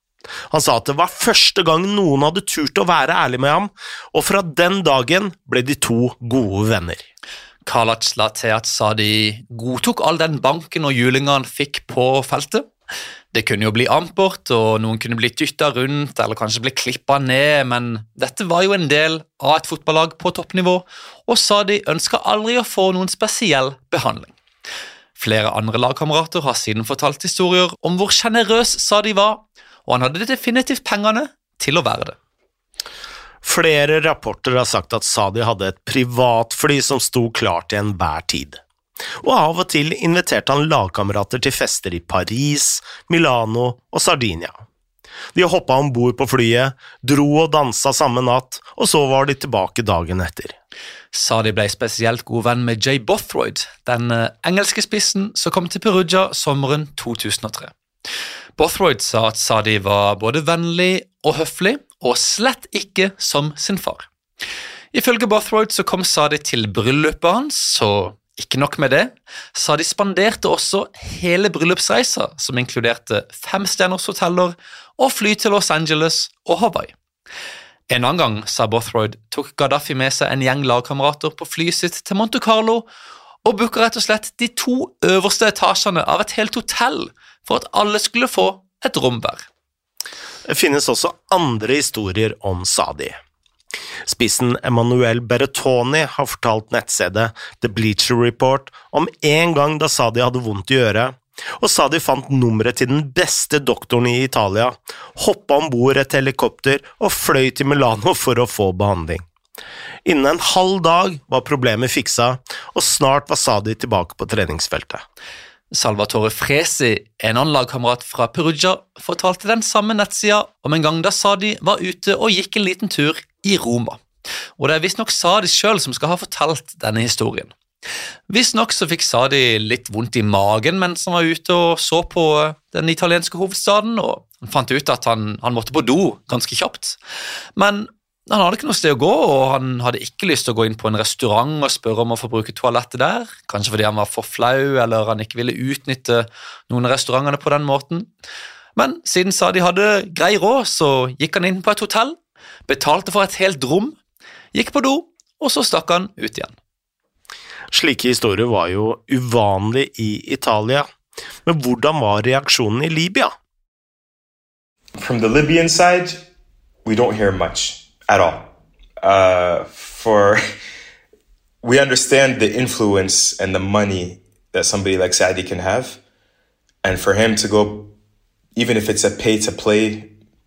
Han sa at det var første gang noen hadde turt å være ærlig med ham, og fra den dagen ble de to gode venner. La til at Sadi godtok all den banken og julinga han fikk på feltet. Det kunne jo bli ampert, og noen kunne bli dytta rundt eller kanskje bli klippa ned, men dette var jo en del av et fotballag på toppnivå, og Sadi ønska aldri å få noen spesiell behandling. Flere andre lagkamerater har siden fortalt historier om hvor sjenerøs Sadi var, og han hadde definitivt pengene til å være det. Flere rapporter har sagt at Sadi hadde et privatfly som sto klart til enhver tid. Og av og til inviterte han lagkamerater til fester i Paris, Milano og Sardinia. De hoppa om bord på flyet, dro og dansa samme natt, og så var de tilbake dagen etter. Sadi ble spesielt god venn med Jay Bothroyd, den eh, engelske spissen som kom til Perugia sommeren 2003. Bothroyd sa at Sadi var både vennlig og høflig, og slett ikke som sin far. Ifølge Bothroyd så kom Sadi til bryllupet hans, så ikke nok med det. Sadi spanderte også hele bryllupsreisa, som inkluderte femstjerners hoteller og fly til Los Angeles og Hawaii. En annen gang, sa Bothroyd, tok Gaddafi med seg en gjeng lagkamerater på flyet sitt til Monte Carlo og booka rett og slett de to øverste etasjene av et helt hotell for at alle skulle få et rom hver. Det finnes også andre historier om Sadi. Spissen Emanuel Berretoni har fortalt nettstedet The Bleacher Report om en gang da Sadi hadde vondt i øret, og Sadi fant nummeret til den beste doktoren i Italia, hoppa om bord et helikopter og fløy til Milano for å få behandling. Innen en halv dag var problemet fiksa, og snart var Sadi tilbake på treningsfeltet. Salvatore Fresi, en annen lagkamerat fra Perugia, fortalte den samme nettsida om en gang da Sadi var ute og gikk en liten tur i Roma. Og det er visstnok Sadi sjøl som skal ha fortalt denne historien. Visstnok så fikk Sadi litt vondt i magen mens han var ute og så på den italienske hovedstaden, og han fant ut at han, han måtte på do ganske kjapt. Men han hadde ikke noe sted å gå, og han hadde ikke lyst til å gå inn på en restaurant og spørre om å få bruke toalettet der. Kanskje fordi han var for flau, eller han ikke ville utnytte noen av restaurantene på den måten. Men siden sa de hadde grei råd, så gikk han inn på et hotell, betalte for et helt rom, gikk på do, og så stakk han ut igjen. Slike historier var jo uvanlig i Italia, men hvordan var reaksjonen i Libya? From the Libyan side, we don't hear much. At all. Uh, for we understand the influence and the money that somebody like Sadi can have, and for him to go, even if it's a pay to play